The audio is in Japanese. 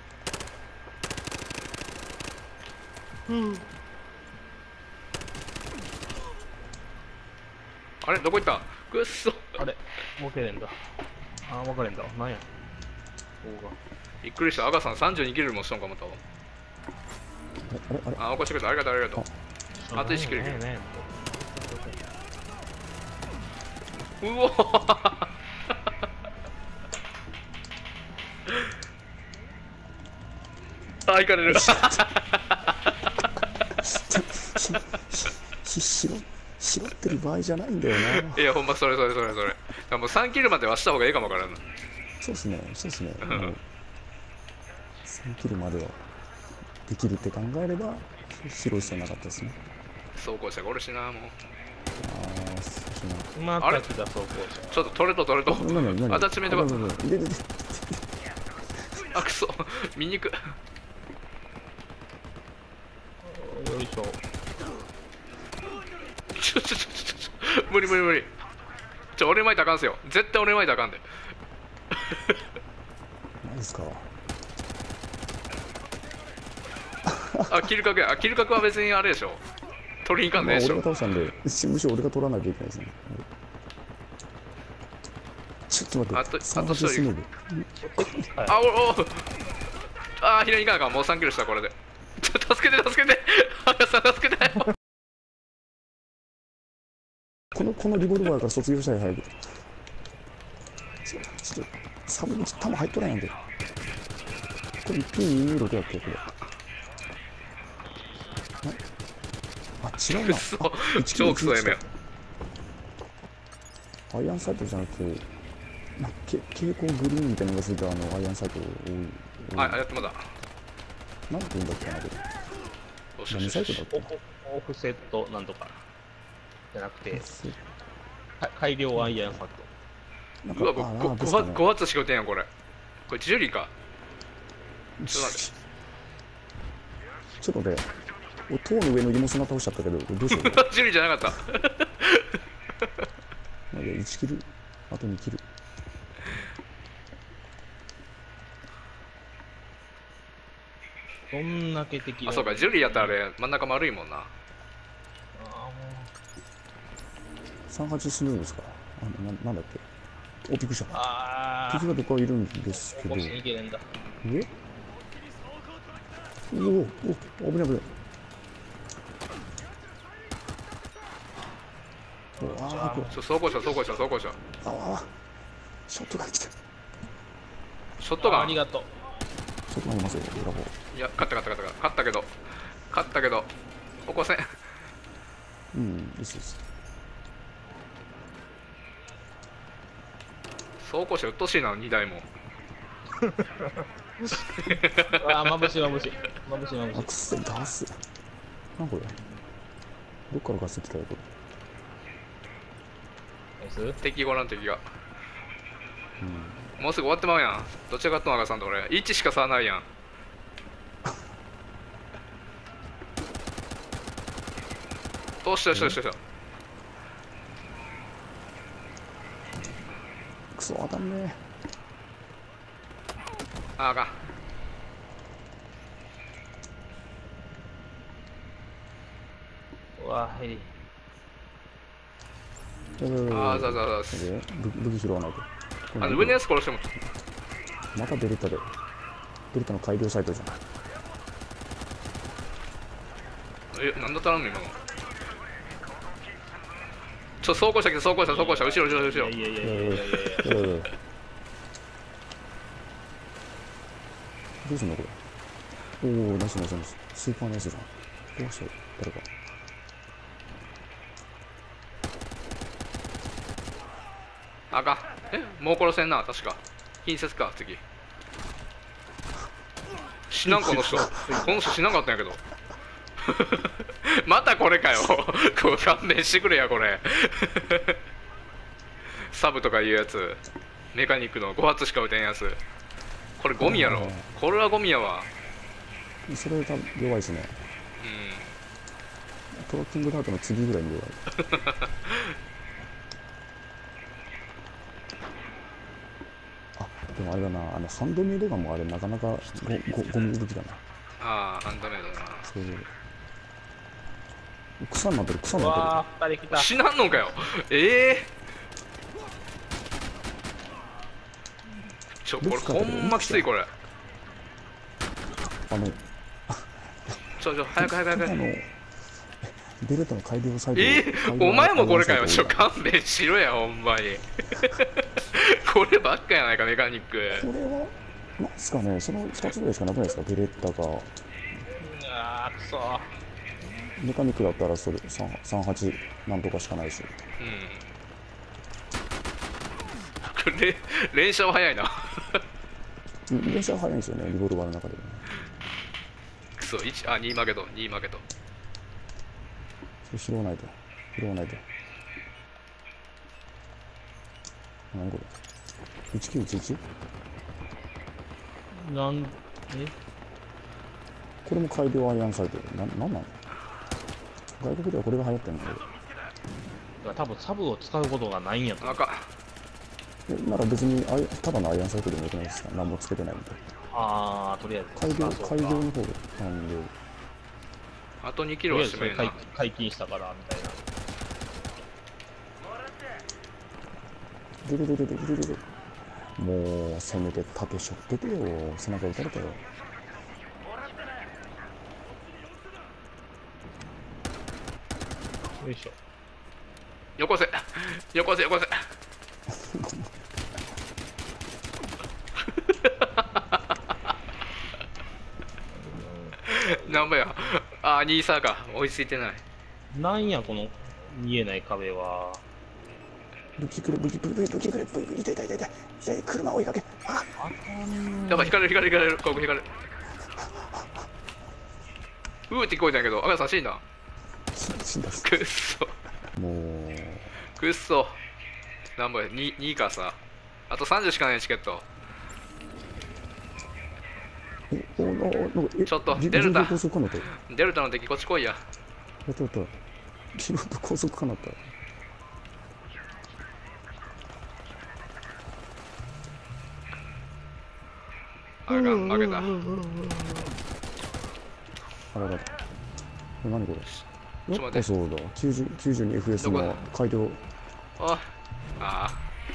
あれどこ行った？くっそ。う、あれ動けねえんだ。あー、分かれんだ。なんや？ここが。びっくりした。赤さん32キロもしとんかもとあれあれあれ？あ起こしてくれた。ありがとうありがとう。あと1キロいける。ねうおあ行 かれるしししろ拾ってる場合じゃないんだよないやほんまそれそれそれそれもう3キルまではした方がいいかもわからんなそうっすねそうっすねもう3キルまではできるって考えれば拾う必要なかったですね走行車がおるしなもうああそうなまた来た走行ちょっと取れと取れとアタッチメントがあくそ見にく車。よいしょ。ちょちょちょちょ無理無理無理。ちょ俺巻いたらあかんすよ。絶対俺巻いたらあかんで。何ですか？あキル角や。あキル角は別にあれでしょ。取りに行かんまあ俺でええでしょ。が倒したんでむしろ俺が取らなきゃいけないですね。ちょっと待ってあとあと一人。あおお。あー左に行かなあかん。もう3キロしたこれで助けて助けて。赤 さん助けて。このこのリボルバーから卒業したい早く。ちょっとサブに弾入っとらんやんでこれ P226 やっけこれ。なあ違うな。超クソやめよアイアンサイトじゃなくてなけ蛍光グリーンみたいなのがついたあのアイアンサイト多い。あやってまだ。なんて言うんだっけなこれ何サイトだっけオフセットなんとか。じゃなくて、改良アイアンファクト。なんうわか、あごあ、ですかね。5発しか撃てんやんこれ。これジュリーか。ちょっと待って。ちょっとね、俺塔の上の芋砂倒しちゃったけど、どうしよう？かジュリーじゃなかった。まあいや、1キル、あと2キル。どんだけ敵あそうかジュリーやったらあれ真ん中丸いもんな。あーもう。38死ぬんですか？あななんだっけ？お、びっくりした。あ敵がどこかいるんですけど、えんだ。え？おおお危ない危ない。おあーこれちょ走行車走行車走行車。あわあショットガン来た。ショットガン。いありがとう。ショットガンいますよ、ブラボー。や勝った勝った勝った勝ったけど勝ったけど起こせんうん、ですです。走行車うっとうしいな2台も あー、眩しい眩しい。眩しい眩しあ、いく。せ、ガス。なんこれ？どっからガス来たよ、こナイス敵ごらん敵がもうすぐ終わってまうやんどちらかともさんと俺1しか差ないやんどうしたどうしたどうしたどうしれ。くそ、当たんねたああかんうわヘリ。え？あーざざざで武武器拾わないと。あの上のやつ殺してもまたデルタで。デルタの改良サイトじゃん。えなんだったの今のちょ走行車来て走行車走行車後ろ後ろ後ろいやいやいやいやいえやいやどうすんのこれ？おお、ナイスナイスナイス。スーパーナイスじゃん。どうした？誰か。あかもう殺せんな確か。近接か次。死なんこの人。この人死なかったんやけど。またこれかよ。こう勘弁してくれやこれ。サブとかいうやつ。メカニックの5発しか撃てんやつ。これゴミやろ。これはゴミやわ。それが弱いですね。うトラッキングダートの次ぐらいに弱い。でもあれだな、あの、ハンドメイドガンもあれ、なかなかゴゴゴミ武器だな。んああハンドメイドだな。そう。草になってる、草うになってる。死なんのかよ。ええちょこれほんまきついこれ。あの、ちょちょ早く早く早く。あの、デルタの改良サイトえー、お前もこれかよ。ちょこ勘弁しろやほんまにこればっかやないかメカニックれは、なんすかね、その2つぐらいしかなくないですか、ベレッタか。あー、くそメカニックだったらそれ3 38なんとかしかないし。うんれ連射は早いなうん電車は速いんですよね、リボルバーの中でもね。クソ1あ2負けと2負けと拾わないと。拾わないと。何これ？1911? なんえ？これも改良アイアンサイトななんなの？外国ではこれが流行ってんだけど多分サブを使うことがないんやと。かなら別にあただのアイアンサイトでもよくないですか。何もつけてないみたいああとりあえず。改良改良の方でんで。あと2キロは締めるな。解禁したからみたいな。出るドるドるドるドるもうせめて盾しょっててよ背中撃たれたよ。よいしょ。よこせ。よこせよこせ。なんぼや。あーニーサーか。追いついてない。なんや、この見えない壁は。武器くる武器くる武器武器くる武器痛い痛い痛い痛い痛い車追いかけああかんやばい引かれる引かれる引かれるここ引かれるうーって聞こえたんやけど赤さん死んだ死ん死んだっすくっそもうくっそなんぼや 2, 2かさあと30しかないチケットおおおおえちょっとデルタリロード高速かなったやデルタの敵こっち来いやったやったリロード高速かなったあかん負けたあららこれ何これ？ちょっとそうだ。90 92fs どこだ？の改良ああ